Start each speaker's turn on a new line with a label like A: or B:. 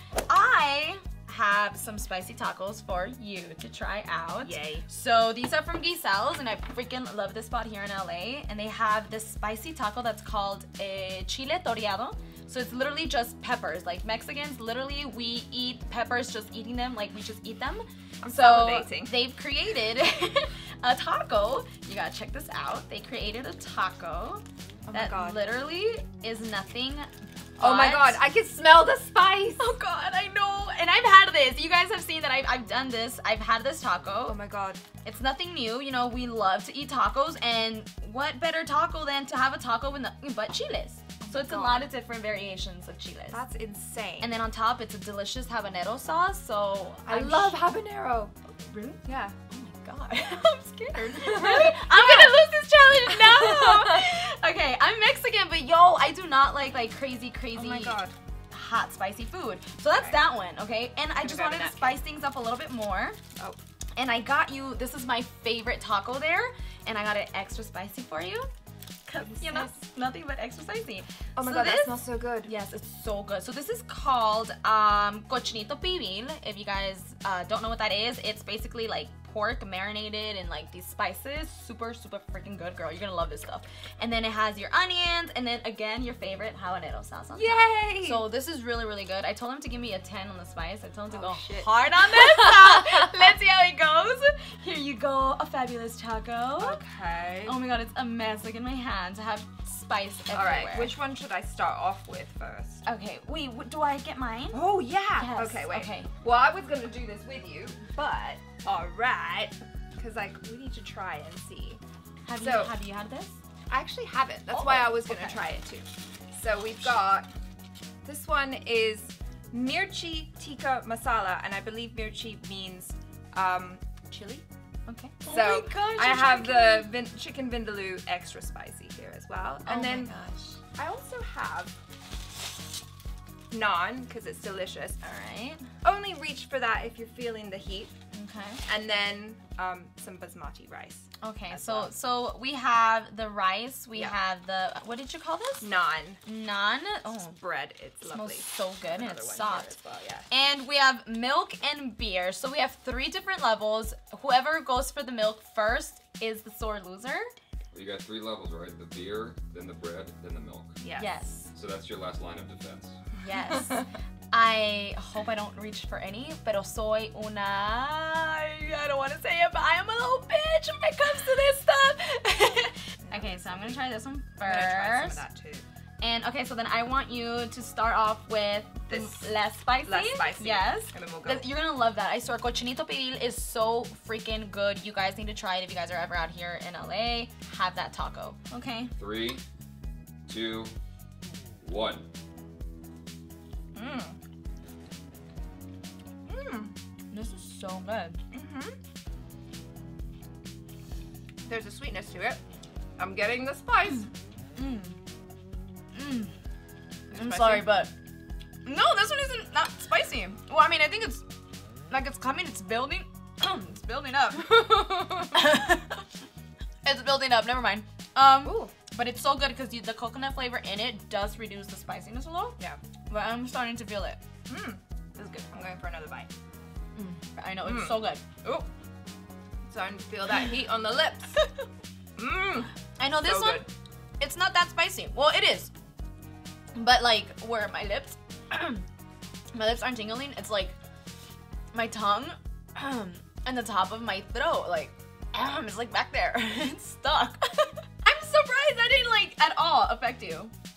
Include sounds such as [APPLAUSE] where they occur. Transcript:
A: I have some spicy tacos for you to try out.
B: Yay.
A: So these are from Guisados and I freaking love this spot here in LA. And they have this spicy taco that's called a chile toreado. So it's literally just peppers. Like Mexicans, literally we eat peppers just eating them, like we just eat them.
B: I'm
A: so
B: salivating.
A: they've created [LAUGHS] a taco. You gotta check this out. They created a taco
B: Oh
A: that literally is nothing
B: Oh my god, I can smell the spice.
A: Oh god, I know. And I've had this. You guys have seen that I've, I've done this. I've had this taco.
B: Oh my god.
A: It's nothing new. You know, we love to eat tacos. And what better taco than to have a taco with nothing but chiles? So it's a lot of different variations of chiles.
B: That's insane.
A: and then on top, it's a delicious habanero sauce. So
B: I
A: I'm
B: love habanero.
A: Really?
B: Yeah.
A: Oh my god, [LAUGHS] I'm scared. [LAUGHS] really? I'm gonna lose this challenge now. [LAUGHS] okay, I'm Mexican, but yo, I do not like like crazy, crazy.
B: Oh my god.
A: hot spicy food. So that's
B: Okay.
A: that one, okay? And I just wanted to spice things up a little bit more.
B: Oh.
A: And I got you, this is my favorite taco there, and I got it extra spicy for you. Cause you know, nothing but extra spicy.
B: Oh my
A: So
B: god,
A: this-
B: that smells so good.
A: Yes, it's so good. So this is called um, cochinito pibil. If you guys uh, don't know what that is, it's basically like pork marinated in like these spices. Super, super freaking good, girl. You're gonna love this stuff. And then it has your onions, and then again your favorite habanero sauce on top.
B: Yay!
A: So this is really, really good. I told him to give me a 10 on the spice. I told him to
B: Oh,
A: go
B: shit.
A: hard on this. [LAUGHS] So let's see how it goes. Here you go, a fabulous taco.
B: okay.
A: Oh my god, it's a mess. Like in my hands, I have spice everywhere.
B: All right, which one should I start off with first?
A: Okay, wait, do I get mine?
B: Oh yeah.
A: Yes,
B: Okay, wait.
A: okay.
B: Well, I was gonna do this with you, but all right, because like we need to try and see.
A: Have
B: So-
A: you have you had this?
B: I actually haven't. That's
A: Oh,
B: why I was gonna
A: okay.
B: try it too. So we've got this one is mirchi tikka masala, and I believe mirchi means um, chili.
A: Okay.
B: So
A: oh gosh,
B: I have the vin- chicken vindaloo extra spicy here as well, and
A: oh
B: then. I also have naan because it's delicious.
A: All right.
B: Only reach for that if you're feeling the heat,
A: Okay.
B: and then um, some basmati rice.
A: Okay. So
B: well.
A: so we have the rice. We
B: Yeah.
A: have the what did you call this?
B: Naan.
A: Naan. Oh,
B: It's bread. It's
A: smells
B: lovely.
A: so good and it's soft.
B: well. Yeah.
A: And we have milk and beer. So we have three different levels. Whoever goes for the milk first is the sore loser.
C: You got three levels, right? The beer, then the bread, then the milk.
B: Yes.
A: Yes.
C: So that's your last line of defense.
A: Yes. [LAUGHS] I hope I don't reach for any, pero soy una. I don't want to say it, but I am a little bitch when it comes to this stuff. [LAUGHS] okay, so I'm gonna try this one
B: first. I'm try some of that too.
A: And okay, so then I want you to start off with the
B: This.
A: less spicy.
B: Less spicy.
A: Yes.
B: And then we'll go.
A: You're gonna love that. I swear, cochinito pibil is so freaking good. You guys need to try it if you guys are ever out here in LA. Have that taco. Okay.
C: Three, two, one.
A: Mmm. Mmm. This is so good.
B: hmm There's a sweetness to it. I'm getting the spice.
A: Mmm. Mmm. I'm
B: Spicy?
A: sorry, but no, this one isn't not spicy. Well, I mean, I think it's like it's coming. It's building. [CLEARS THROAT] it's building up. [LAUGHS] [LAUGHS] it's building up. Never mind. Um,
B: Ooh.
A: But it's so good because the coconut flavor in it does reduce the spiciness a little.
B: Yeah.
A: But I'm starting to feel it.
B: Mm.
A: This is good.
B: I'm going for another bite.
A: I know it's
B: Mm.
A: so good.
B: Ooh. Starting to feel that [LAUGHS] heat on the lips. Mmm. [LAUGHS]
A: I know this
B: So
A: one.
B: good.
A: It's not that spicy. Well, it is. But like where my lips, [CLEARS THROAT] my lips aren't tingling. It's like my tongue [CLEARS THROAT] and the top of my throat. Like [CLEARS THROAT] it's like back there. [LAUGHS] it's stuck. That didn't like at all affect you.